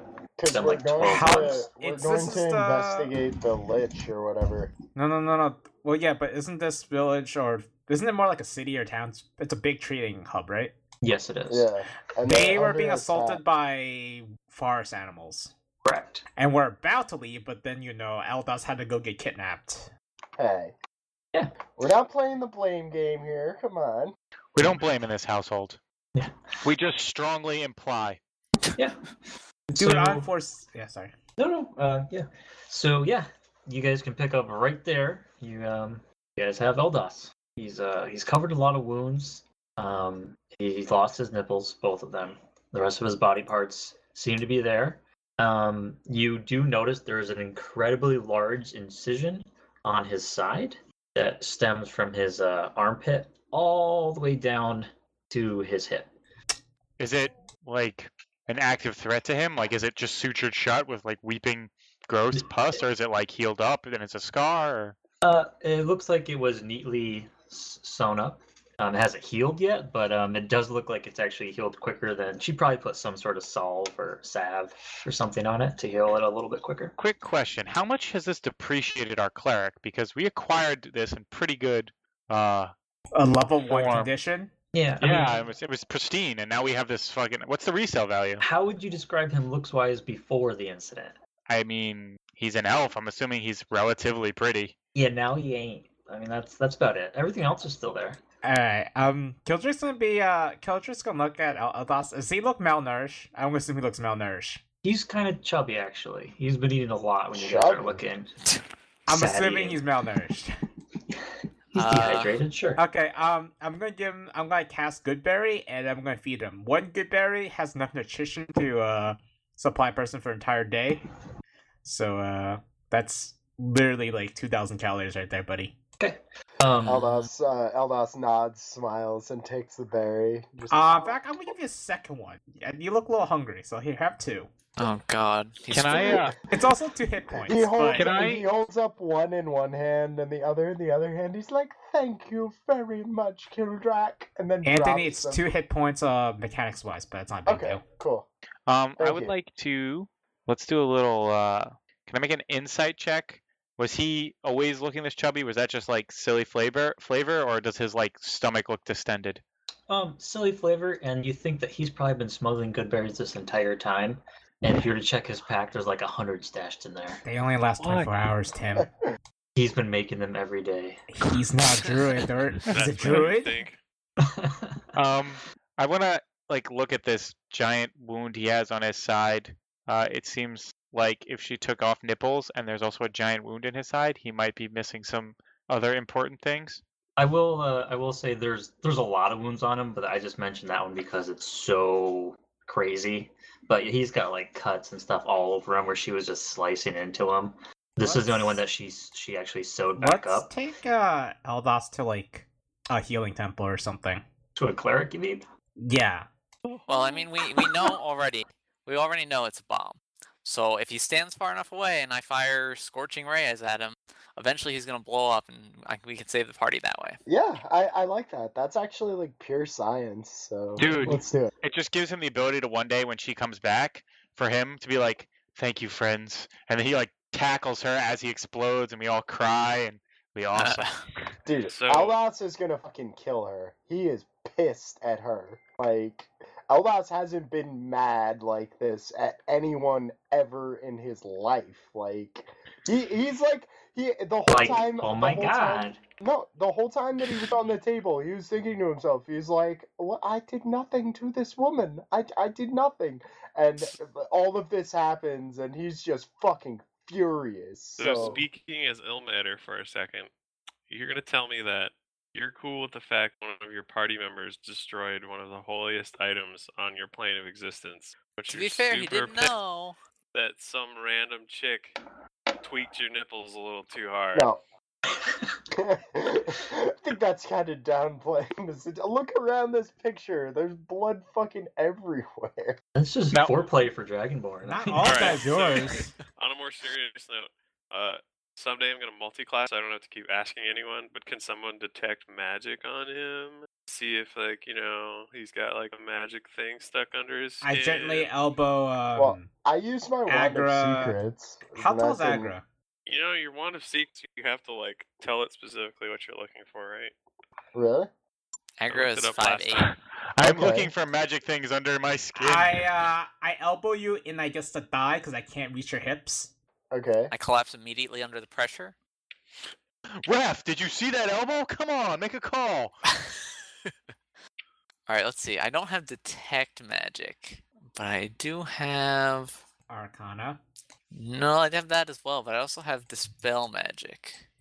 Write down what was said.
Because Done we're like going 12 to, months. we're It's- going this to is the- investigate the lich or whatever. No, no, no, no. Well, yeah, but isn't this village or isn't it more like a city or town? It's- It's a big trading hub, right? Yes, it is. Yeah. And They they're were under being attack. assaulted by forest animals, Correct. and we're about to leave. But then you know, Eldas had to go get kidnapped. Hey. Yeah. We're not playing the blame game here. Come on. We don't blame in this household. Yeah. We just strongly imply. Yeah. Dude, So- I'm forced. Yeah, sorry. No, no, uh, yeah. So yeah, you guys can pick up right there. You um, you guys have Eldas. He's uh, he's covered in a lot of wounds. Um, he, he's lost his nipples, both of them. The rest of his body parts seem to be there. Um, you do notice there is an incredibly large incision on his side that stems from his uh, armpit all the way down to his hip. Is it like an active threat to him? Like, is it just sutured shut with like weeping, gross pus, or is it like healed up and it's a scar? Or... Uh, it looks like it was neatly s- sewn up. Um, it hasn't healed yet, but um, it does look like it's actually healed quicker than she probably put some sort of salve or salve or something on it to heal it a little bit quicker. Quick question: How much has this depreciated our cleric? Because we acquired this in pretty good. Uh, A level one Form. condition. Yeah. I mean, yeah, it was it was pristine, and now we have this fucking. What's the resale value? how would you describe him looks wise before the incident? I mean, he's an elf. I'm assuming he's relatively pretty. Yeah, now he ain't. I mean, that's that's about it. Everything else is still there. All right. Um, Kildrick's gonna be. Uh, Kildrick's gonna look at El- Eldas. Does he look malnourished? I'm gonna assume he looks malnourished. He's kind of chubby, actually. He's been eating a lot when you guys Chubby? are looking. I'm Sad assuming eating. he's malnourished. He's Uh, dehydrated, sure. Okay, um, I'm gonna give him. I'm gonna cast Goodberry, and I'm gonna feed him. One Goodberry has enough nutrition to uh supply a person for an entire day. So uh, that's literally like two thousand calories right there, buddy. Um, Eldas, uh, Eldas nods, smiles, and takes the berry. Just- Uh, in fact, I'm gonna give you a second one. Yeah, You look a little hungry, so here have two. Oh God. He's Can I? full. Uh, It's also two hit points. he holds, but- Can I- he holds up one in one hand and the other in the other hand. He's like, "Thank you very much, Kildrak." And then Anthony, it's drops them. two hit points, uh, mechanics wise, but it's not a big Okay, deal. cool. um, I Thank would you. like to. Let's do a little. Uh, can I make an insight check? Was he always looking this chubby? Was that just like silly flavor, flavor, or does his like stomach look distended? Um, silly flavor, and you think that he's probably been smuggling good berries this entire time. And if you were to check his pack, there's like a hundred stashed in there. They only last Why? 24 hours, Tim. He's been making them every day. He's not a druid. Or... He's That's a what I druid? think. Um, I want to like look at this giant wound he has on his side. Uh, it seems like if she took off nipples and there's also a giant wound in his side, he might be missing some other important things. I will, uh, I will say there's there's a lot of wounds on him, but I just mentioned that one because it's so crazy. But he's got like cuts and stuff all over him where she was just slicing into him. This is the only one that Let's- she she actually sewed back Let's up take uh, Eldas to like a healing temple or something. to a cleric. You mean? Yeah. Well, I mean, we we know already. We already know it's a bomb. So if he stands far enough away and I fire scorching rays at him, eventually he's gonna blow up, and I, we can save the party that way. Yeah, I, I like that. That's actually like pure science. So Dude. let's do it. It just gives him the ability to one day when she comes back for him to be like, "Thank you, friends," and then he like tackles her as he explodes, and we all cry and we Uh, awesome. Dude, So- Eldas is gonna fucking kill her. He is pissed at her. Like, Eldas hasn't been mad like this at anyone ever in his life. Like, he, he's like, he the whole Like, time. oh the my whole god. time- no, the whole time that he was on the table, he was thinking to himself, he's like, well, I did nothing to this woman. I, I did nothing. And all of this happens, and he's just fucking furious. So, So, speaking as Ilmater for a second, you're gonna tell me that you're cool with the fact one of your party members destroyed one of the holiest items on your plane of existence. But to you're be fair, he super didn't pissed know. that some random chick tweaked your nipples a little too hard. no. I think that's kind of downplaying this. Look around this picture. There's blood fucking everywhere. That's just Now- foreplay for Dragonborn. Not all Alright, that's so- yours. On a more serious note, uh, someday I'm gonna multi-class. I don't have to keep asking anyone, but can someone detect magic on him? See if like you know he's got like a magic thing stuck under his skin. I gently elbow. Um, Well, I used my wand Agra- of secrets. how and tall is that didn't- Agra? You know, your wand of seeks, you have to like tell it specifically what you're looking for, right? Really? Aggro looked is it up last 5 8. time. I'm Okay. looking for magic things under my skin. I uh I elbow you and I guess to die because I can't reach your hips. Okay. I collapse immediately under the pressure. Ref, did you see that elbow? Come on, make a call. Alright, let's see. I don't have detect magic, but I do have. Arcana. No, I have that as well, but I also have dispel magic.